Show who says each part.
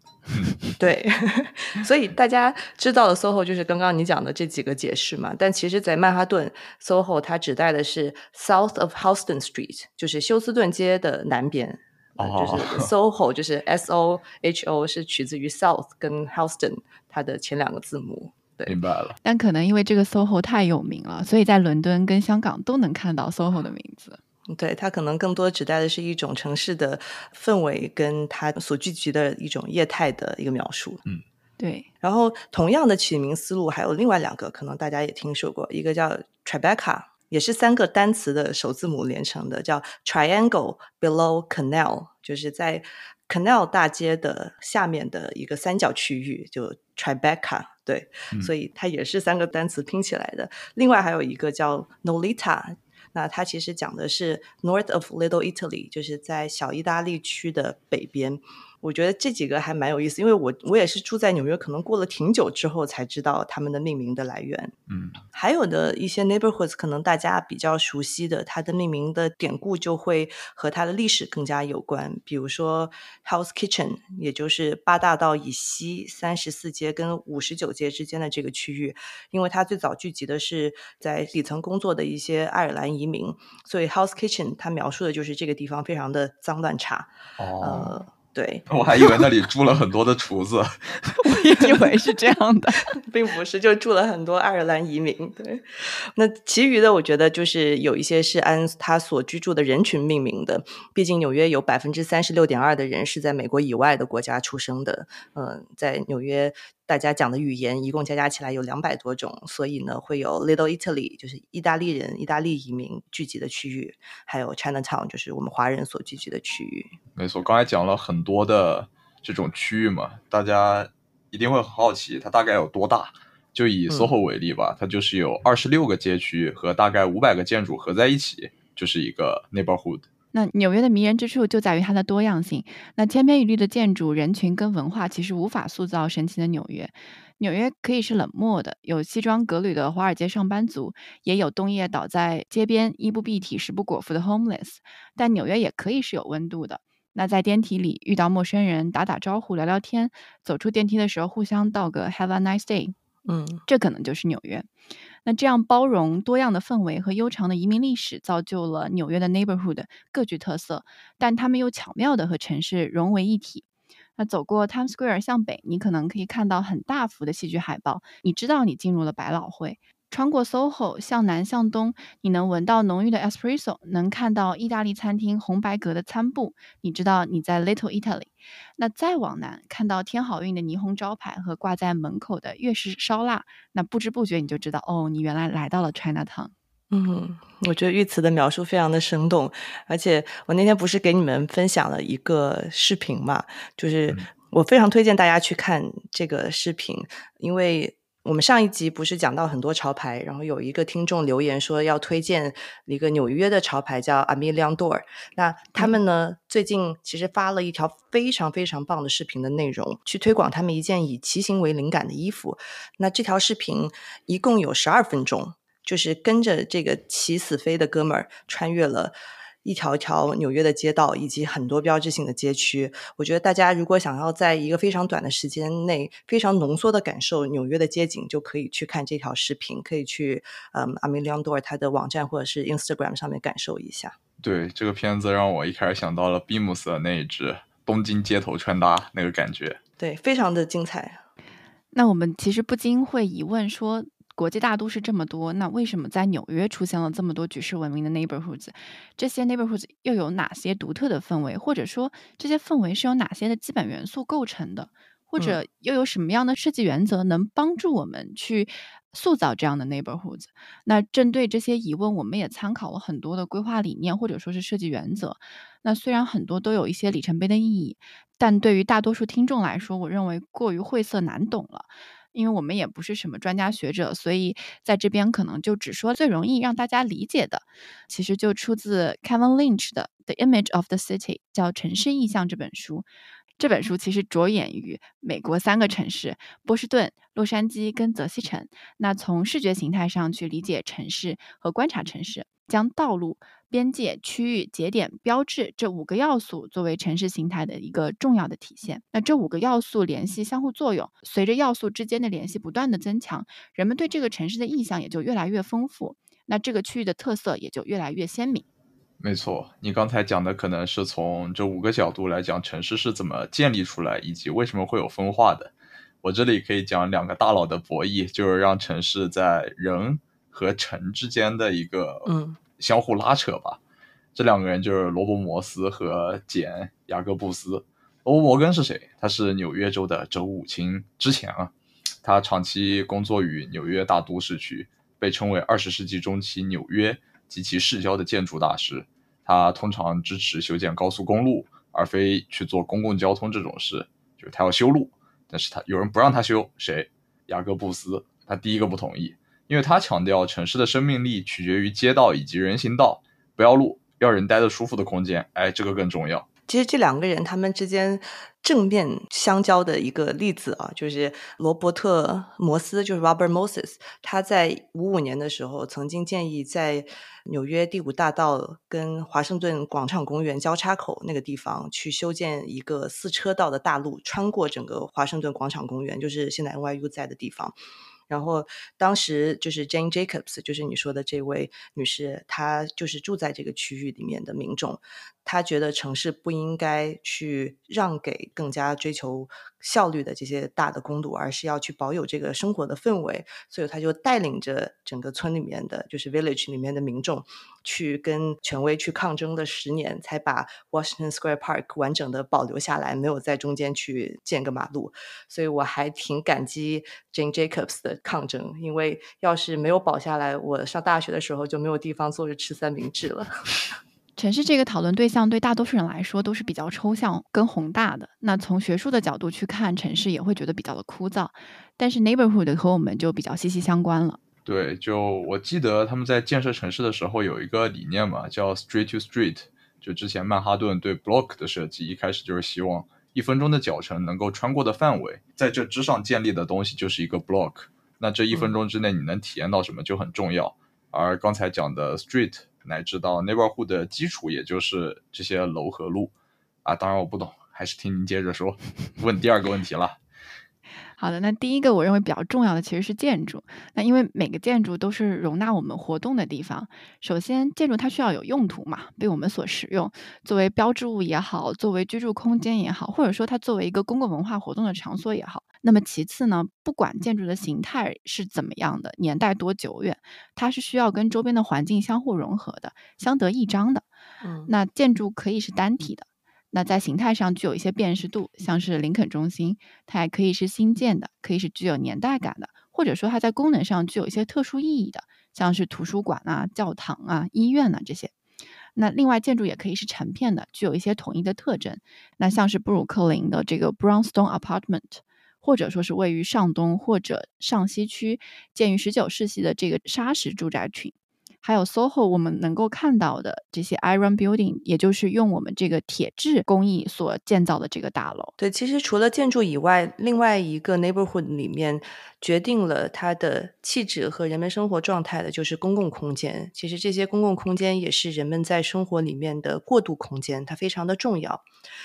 Speaker 1: 对，所以大家知道的 SOHO 就是刚刚你讲的这几个解释嘛。但其实，在曼哈顿 SOHO 它指代的是 South of Houston Street，就是休斯顿街的南边。就是 SOHO，就是 S O H O，是取自于 South 跟 Houston 它的前两个字母。对，
Speaker 2: 明白了。
Speaker 3: 但可能因为这个 SOHO 太有名了，所以在伦敦跟香港都能看到 SOHO 的名字。
Speaker 1: 对，它可能更多指代的是一种城市的氛围，跟它所聚集的一种业态的一个描述。
Speaker 2: 嗯，
Speaker 3: 对。
Speaker 1: 然后，同样的起名思路还有另外两个，可能大家也听说过，一个叫 Tribeca。也是三个单词的首字母连成的，叫 Triangle Below Canal，就是在 Canal 大街的下面的一个三角区域，就 Tribeca。对，所以它也是三个单词拼起来的。另外还有一个叫 Nolita，那它其实讲的是 North of Little Italy，就是在小意大利区的北边。我觉得这几个还蛮有意思，因为我我也是住在纽约，可能过了挺久之后才知道他们的命名的来源。
Speaker 2: 嗯，
Speaker 1: 还有的一些 neighborhoods 可能大家比较熟悉的，它的命名的典故就会和它的历史更加有关。比如说 House Kitchen，也就是八大道以西三十四街跟五十九街之间的这个区域，因为它最早聚集的是在底层工作的一些爱尔兰移民，所以 House Kitchen 它描述的就是这个地方非常的脏乱差。
Speaker 2: 哦。
Speaker 1: 对，
Speaker 2: 我还以为那里住了很多的厨子，
Speaker 3: 我也以为是这样的，
Speaker 1: 并不是，就住了很多爱尔兰移民。对，那其余的我觉得就是有一些是按他所居住的人群命名的，毕竟纽约有百分之三十六点二的人是在美国以外的国家出生的。嗯，在纽约。大家讲的语言一共加加起来有两百多种，所以呢，会有 Little Italy，就是意大利人、意大利移民聚集的区域，还有 Chinatown，就是我们华人所聚集的区域。
Speaker 2: 没错，刚才讲了很多的这种区域嘛，大家一定会很好奇，它大概有多大？就以 SOHO 为例吧，它就是有二十六个街区和大概五百个建筑合在一起，就是一个 neighborhood。
Speaker 3: 那纽约的迷人之处就在于它的多样性。那千篇一律的建筑、人群跟文化，其实无法塑造神奇的纽约。纽约可以是冷漠的，有西装革履的华尔街上班族，也有冬夜倒在街边、衣不蔽体、食不果腹的 homeless。但纽约也可以是有温度的。那在电梯里遇到陌生人，打打招呼、聊聊天；走出电梯的时候，互相道个 Have a nice day。
Speaker 1: 嗯，
Speaker 3: 这可能就是纽约。那这样包容多样的氛围和悠长的移民历史，造就了纽约的 neighborhood 各具特色，但他们又巧妙的和城市融为一体。那走过 Times Square 向北，你可能可以看到很大幅的戏剧海报，你知道你进入了百老汇。穿过 SOHO 向南向东，你能闻到浓郁的 espresso，能看到意大利餐厅红白格的餐布，你知道你在 Little Italy。那再往南，看到天好运的霓虹招牌和挂在门口的粤式烧腊，那不知不觉你就知道，哦，你原来来到了 China Town。
Speaker 1: 嗯，我觉得玉慈的描述非常的生动，而且我那天不是给你们分享了一个视频嘛，就是我非常推荐大家去看这个视频，因为我们上一集不是讲到很多潮牌，然后有一个听众留言说要推荐一个纽约的潮牌叫 Amelian Door，那他们呢最近其实发了一条非常非常棒的视频的内容，去推广他们一件以骑行为灵感的衣服，那这条视频一共有十二分钟。就是跟着这个骑死飞的哥们儿，穿越了一条条纽约的街道以及很多标志性的街区。我觉得大家如果想要在一个非常短的时间内非常浓缩的感受纽约的街景，就可以去看这条视频，可以去嗯阿米利昂多尔他的网站或者是 Instagram 上面感受一下。
Speaker 2: 对这个片子让我一开始想到了 Beams 的那一支东京街头穿搭那个感觉，
Speaker 1: 对，非常的精彩。
Speaker 3: 那我们其实不禁会疑问说。国际大都市这么多，那为什么在纽约出现了这么多举世闻名的 neighborhoods？这些 neighborhoods 又有哪些独特的氛围？或者说，这些氛围是由哪些的基本元素构成的？或者又有什么样的设计原则能帮助我们去塑造这样的 neighborhoods？那针对这些疑问，我们也参考了很多的规划理念或者说是设计原则。那虽然很多都有一些里程碑的意义，但对于大多数听众来说，我认为过于晦涩难懂了。因为我们也不是什么专家学者，所以在这边可能就只说最容易让大家理解的。其实就出自 Kevin Lynch 的《The Image of the City》，叫《城市意象》这本书。这本书其实着眼于美国三个城市：波士顿、洛杉矶跟泽西城。那从视觉形态上去理解城市和观察城市，将道路。边界、区域、节点、标志这五个要素作为城市形态的一个重要的体现。那这五个要素联系相互作用，随着要素之间的联系不断的增强，人们对这个城市的印象也就越来越丰富，那这个区域的特色也就越来越鲜明。
Speaker 2: 没错，你刚才讲的可能是从这五个角度来讲城市是怎么建立出来，以及为什么会有分化的。我这里可以讲两个大佬的博弈，就是让城市在人和城之间的一个
Speaker 1: 嗯。
Speaker 2: 相互拉扯吧，这两个人就是罗伯·摩斯和简·雅各布斯。罗伯·摩根是谁？他是纽约州的州务卿。之前啊，他长期工作于纽约大都市区，被称为二十世纪中期纽约及其市郊的建筑大师。他通常支持修建高速公路，而非去做公共交通这种事。就是他要修路，但是他有人不让他修，谁？雅各布斯，他第一个不同意。因为他强调，城市的生命力取决于街道以及人行道，不要路，要人待得舒服的空间。哎，这个更重要。
Speaker 1: 其实这两个人他们之间正面相交的一个例子啊，就是罗伯特·摩斯，就是 Robert Moses。他在五五年的时候曾经建议在纽约第五大道跟华盛顿广场公园交叉口那个地方去修建一个四车道的大路，穿过整个华盛顿广场公园，就是现在 NYU 在的地方。然后当时就是 Jane Jacobs，就是你说的这位女士，她就是住在这个区域里面的民众。他觉得城市不应该去让给更加追求效率的这些大的公路，而是要去保有这个生活的氛围。所以他就带领着整个村里面的就是 village 里面的民众，去跟权威去抗争了十年，才把 Washington Square Park 完整的保留下来，没有在中间去建个马路。所以我还挺感激 Jane Jacobs 的抗争，因为要是没有保下来，我上大学的时候就没有地方坐着吃三明治了。
Speaker 3: 城市这个讨论对象对大多数人来说都是比较抽象跟宏大的。那从学术的角度去看城市，也会觉得比较的枯燥。但是 neighborhood 和我们就比较息息相关了。
Speaker 2: 对，就我记得他们在建设城市的时候有一个理念嘛，叫 street to street。就之前曼哈顿对 block 的设计，一开始就是希望一分钟的脚程能够穿过的范围，在这之上建立的东西就是一个 block。那这一分钟之内你能体验到什么就很重要。而刚才讲的 street。乃至到 neighborhood 的基础，也就是这些楼和路啊。当然我不懂，还是听您接着说。问第二个问题了。
Speaker 3: 好的，那第一个我认为比较重要的其实是建筑。那因为每个建筑都是容纳我们活动的地方。首先，建筑它需要有用途嘛，被我们所使用，作为标志物也好，作为居住空间也好，或者说它作为一个公共文化活动的场所也好。那么其次呢，不管建筑的形态是怎么样的，年代多久远，它是需要跟周边的环境相互融合的，相得益彰的。
Speaker 1: 嗯，
Speaker 3: 那建筑可以是单体的。那在形态上具有一些辨识度，像是林肯中心，它也可以是新建的，可以是具有年代感的，或者说它在功能上具有一些特殊意义的，像是图书馆啊、教堂啊、医院啊这些。那另外建筑也可以是成片的，具有一些统一的特征。那像是布鲁克林的这个 Brownstone Apartment，或者说是位于上东或者上西区，建于十九世纪的这个砂石住宅群。还有 SOHO，我们能够看到的这些 Iron Building，也就是用我们这个铁质工艺所建造的这个大楼。
Speaker 1: 对，其实除了建筑以外，另外一个 neighborhood 里面决定了它的气质和人们生活状态的，就是公共空间。其实这些公共空间也是人们在生活里面的过渡空间，它非常的重要。